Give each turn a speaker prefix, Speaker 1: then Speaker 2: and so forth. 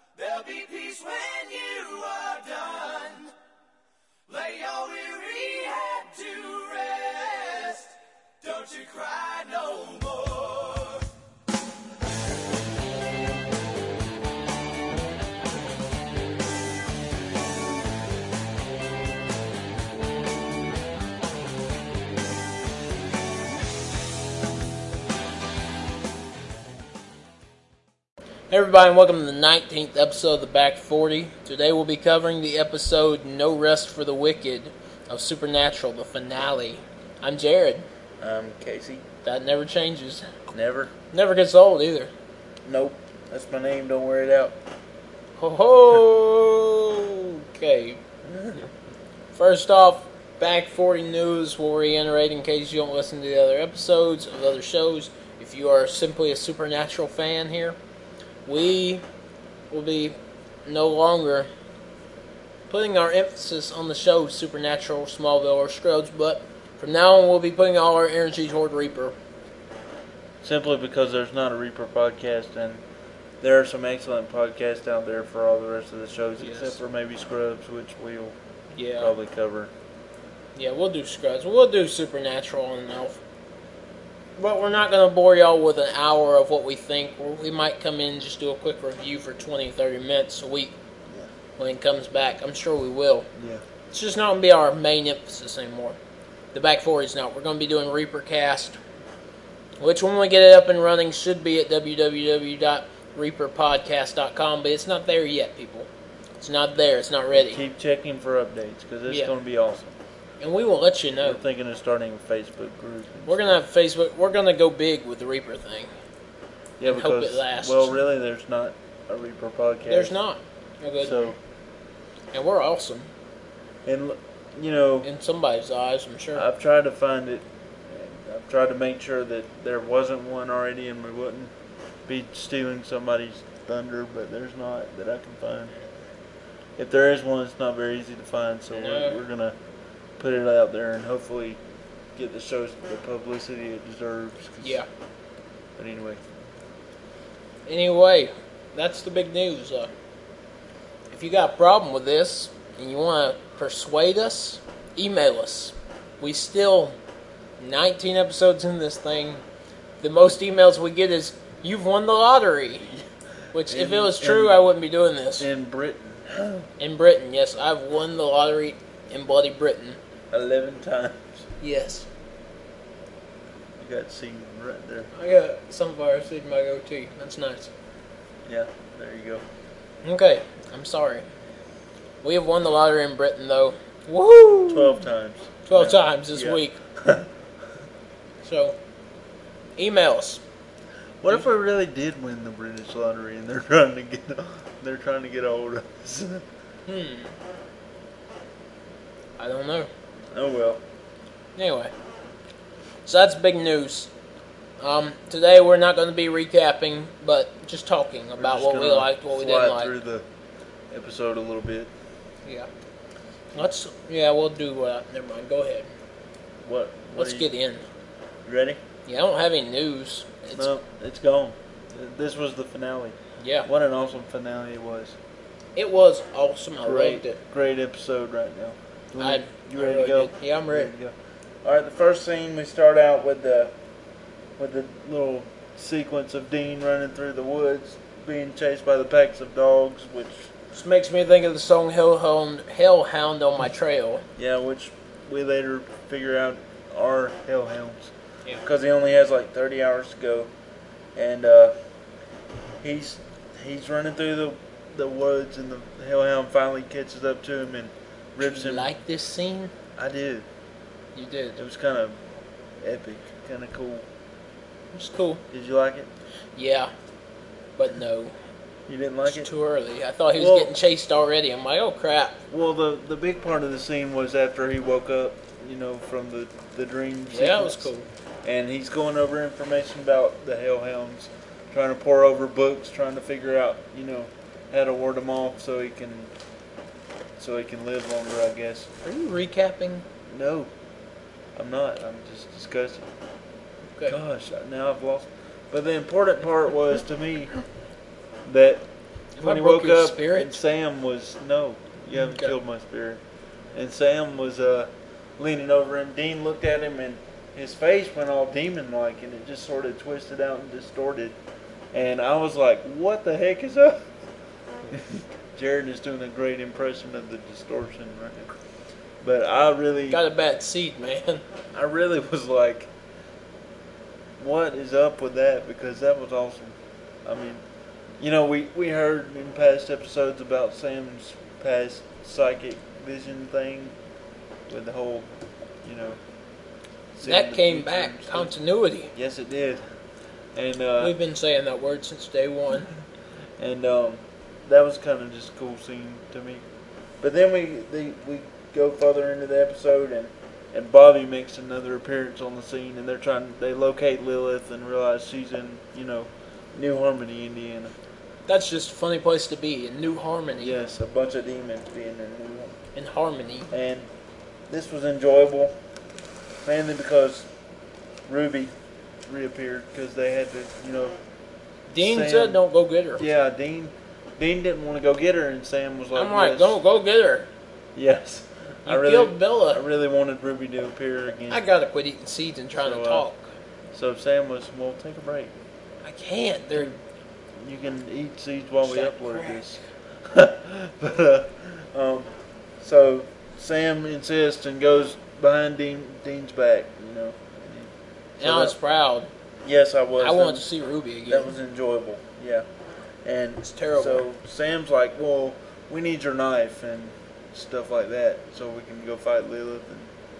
Speaker 1: There'll be peace when you are done. Lay your weary head to rest. Don't you cry no more.
Speaker 2: Hey everybody, and welcome to the 19th episode of the Back 40. Today we'll be covering the episode No Rest for the Wicked of Supernatural, the finale. I'm Jared.
Speaker 3: Um, Casey,
Speaker 2: That never changes.
Speaker 3: never.
Speaker 2: Never gets old either.
Speaker 3: Nope, that's my name. Don't wear it out.
Speaker 2: Ho ho! Okay. First off, Back 40 News will reiterate in case you don't listen to the other episodes of other shows. If you are simply a Supernatural fan here, we will be no longer putting our emphasis on the show Supernatural, Smallville, or Scrubs, but from now on we'll be putting all our energy toward Reaper.
Speaker 3: Simply because there's not a Reaper podcast, and there are some excellent podcasts out there for all the rest of the shows,
Speaker 2: Yes.
Speaker 3: except for maybe Scrubs, which we'll
Speaker 2: Yeah.
Speaker 3: probably cover.
Speaker 2: Yeah, we'll do Scrubs. We'll do Supernatural and Elf. But we're not going to bore y'all with an hour of what we think. We might come in and just do a quick review for 20, 30 minutes a week when it comes back. I'm sure we will.
Speaker 3: Yeah.
Speaker 2: It's just not going to be our main emphasis anymore. The back four is not. We're going to be doing Reaper Cast, which when we get it up and running should be at www.reaperpodcast.com, but it's not there yet, people. It's not there. It's not ready.
Speaker 3: Keep checking for updates because it's
Speaker 2: Yeah. Oh.
Speaker 3: going to be awesome.
Speaker 2: And we will let you know.
Speaker 3: We're thinking of starting a Facebook group. and
Speaker 2: We're gonna have Facebook. We're gonna go big with the Reaper thing.
Speaker 3: stuff. yeah,
Speaker 2: hope it
Speaker 3: because
Speaker 2: lasts.
Speaker 3: well, really, there's not a Reaper podcast.
Speaker 2: There's not. No good.
Speaker 3: So,
Speaker 2: and we're awesome
Speaker 3: and l- you know,
Speaker 2: in somebody's eyes, I'm sure.
Speaker 3: I've tried to find it. I've tried to make sure that there wasn't one already, and we wouldn't be stealing somebody's thunder. But there's not that I can find. If there is one, it's not very easy to find. So
Speaker 2: No.
Speaker 3: we're, we're gonna put it out there and hopefully get the show the publicity it deserves. 'cause-
Speaker 2: yeah.
Speaker 3: But anyway,
Speaker 2: Anyway, that's the big news. Uh, if you got a problem with this and you want to persuade us, email us. We still 19 episodes in this thing. The most emails we get is "You've won the lottery," which, if it
Speaker 3: In-
Speaker 2: was true,
Speaker 3: in-
Speaker 2: I wouldn't be doing this.
Speaker 3: in Britain,
Speaker 2: in Britain, yes, I've won the lottery in bloody Britain.
Speaker 3: eleven times
Speaker 2: Yes.
Speaker 3: you got seen right there.
Speaker 2: I got sunflower seed in my goatee. That's nice.
Speaker 3: Yeah, there you go.
Speaker 2: Okay, I'm sorry. We have won the lottery in Britain, though. Woo!
Speaker 3: Twelve times.
Speaker 2: 12 times this
Speaker 3: Yeah.
Speaker 2: week. So, emails.
Speaker 3: What if we really did win the British lottery and they're trying to get they're trying to get a hold of us?
Speaker 2: Hmm. I don't know.
Speaker 3: Oh well.
Speaker 2: Anyway, so that's big news. Um, today we're not going to be recapping, but just talking
Speaker 3: We're
Speaker 2: about
Speaker 3: just
Speaker 2: what we
Speaker 3: gonna
Speaker 2: liked, what we
Speaker 3: slide
Speaker 2: didn't like.
Speaker 3: through the episode a little bit.
Speaker 2: Yeah. Let's. Yeah, we'll do. Uh, never mind. Go ahead.
Speaker 3: What? what
Speaker 2: Let's
Speaker 3: are you-
Speaker 2: get in.
Speaker 3: you ready?
Speaker 2: Yeah, I don't have any news. It's,
Speaker 3: no, it's gone. This was the finale.
Speaker 2: Yeah.
Speaker 3: What an awesome finale it was.
Speaker 2: It was awesome. I
Speaker 3: Great,
Speaker 2: loved it.
Speaker 3: great episode right now. You
Speaker 2: I-
Speaker 3: ready- you
Speaker 2: I
Speaker 3: ready
Speaker 2: really
Speaker 3: to go?
Speaker 2: did. Yeah, I'm ready.
Speaker 3: to go. All right, the first scene we start out with the with the little sequence of Dean running through the woods, being chased by the packs of dogs, which
Speaker 2: This makes me think of the song Hellhound, Hellhound on My Trail.
Speaker 3: Yeah, which we later figure out are hellhounds
Speaker 2: Yeah.
Speaker 3: because he only has like 30 hours to go, and uh, he's he's running through the the woods, and the hellhound finally catches up to him and rips
Speaker 2: you
Speaker 3: him.
Speaker 2: like this scene?
Speaker 3: I did.
Speaker 2: You
Speaker 3: It
Speaker 2: did.
Speaker 3: was kind of epic, kind of cool.
Speaker 2: It's cool.
Speaker 3: Did you like it?
Speaker 2: Yeah. But no.
Speaker 3: You didn't
Speaker 2: it's
Speaker 3: like it?
Speaker 2: too early. I thought he was
Speaker 3: Well-
Speaker 2: getting chased already. I'm like, oh crap.
Speaker 3: Well, the the big part of the scene was after he woke up, you know, from the the dream.
Speaker 2: Yeah, that was
Speaker 3: sequence.
Speaker 2: cool.
Speaker 3: and he's going over information about the hellhounds, trying to pour over books, trying to figure out, you know, how to ward them off so he can, so he can live longer, I guess.
Speaker 2: Are you recapping?
Speaker 3: No, I'm not. I'm just discussing.
Speaker 2: Okay.
Speaker 3: Gosh, now I've lost. But the important part was to me that
Speaker 2: Have
Speaker 3: when
Speaker 2: I
Speaker 3: he
Speaker 2: broke
Speaker 3: woke
Speaker 2: your
Speaker 3: up
Speaker 2: spirit?
Speaker 3: and Sam was no, you haven't
Speaker 2: Okay.
Speaker 3: killed my spirit. And Sam was uh, leaning over him. Dean looked at him and his face went all demon like and it just sort of twisted out and distorted. And I was like, What the heck is up? Jared is doing a great impression of the distortion right now. But I really
Speaker 2: Got a bad seat, man.
Speaker 3: I really was like, what is up with that? Because that was awesome. I mean, you know, we, we heard in past episodes about Sam's past psychic vision thing with the whole, you know. seeing
Speaker 2: that
Speaker 3: the
Speaker 2: came
Speaker 3: future
Speaker 2: back.
Speaker 3: and stuff.
Speaker 2: Continuity.
Speaker 3: Yes, it did. And uh,
Speaker 2: We've been saying that word since day one.
Speaker 3: and um, that was kind of just a cool scene to me. But then we the, we go further into the episode, and and Bobby makes another appearance on the scene, and they're trying they locate Lilith and realize she's in you know New Harmony, Indiana.
Speaker 2: That's just a funny place to be in New Harmony.
Speaker 3: Yes, a bunch of demons being in New Harmony,
Speaker 2: In Harmony.
Speaker 3: and this was enjoyable, mainly because Ruby reappeared because they had to you know
Speaker 2: Dean
Speaker 3: Sam-
Speaker 2: said, "Don't go get her."
Speaker 3: yeah Dean. Dean didn't want to go get her, and Sam was like,
Speaker 2: I'm like,
Speaker 3: yes.
Speaker 2: "Don't go get her."
Speaker 3: Yes.
Speaker 2: You
Speaker 3: I really,
Speaker 2: killed Bella.
Speaker 3: I really wanted Ruby to appear again.
Speaker 2: I gotta quit eating seeds and trying
Speaker 3: So,
Speaker 2: to
Speaker 3: uh,
Speaker 2: talk.
Speaker 3: so Sam was, well, take a break.
Speaker 2: I can't. They're
Speaker 3: You can eat seeds while we
Speaker 2: Shut
Speaker 3: upload
Speaker 2: crack.
Speaker 3: this. but, uh, um, so Sam insists and goes behind Dean, Dean's back, you know. So
Speaker 2: now
Speaker 3: that-
Speaker 2: it's proud.
Speaker 3: yes, I was.
Speaker 2: I
Speaker 3: That
Speaker 2: wanted to
Speaker 3: was-
Speaker 2: see Ruby again.
Speaker 3: That was enjoyable. Yeah. And
Speaker 2: It's terrible.
Speaker 3: So Sam's like, well, we need your knife and stuff like that so we can go fight Lilith. And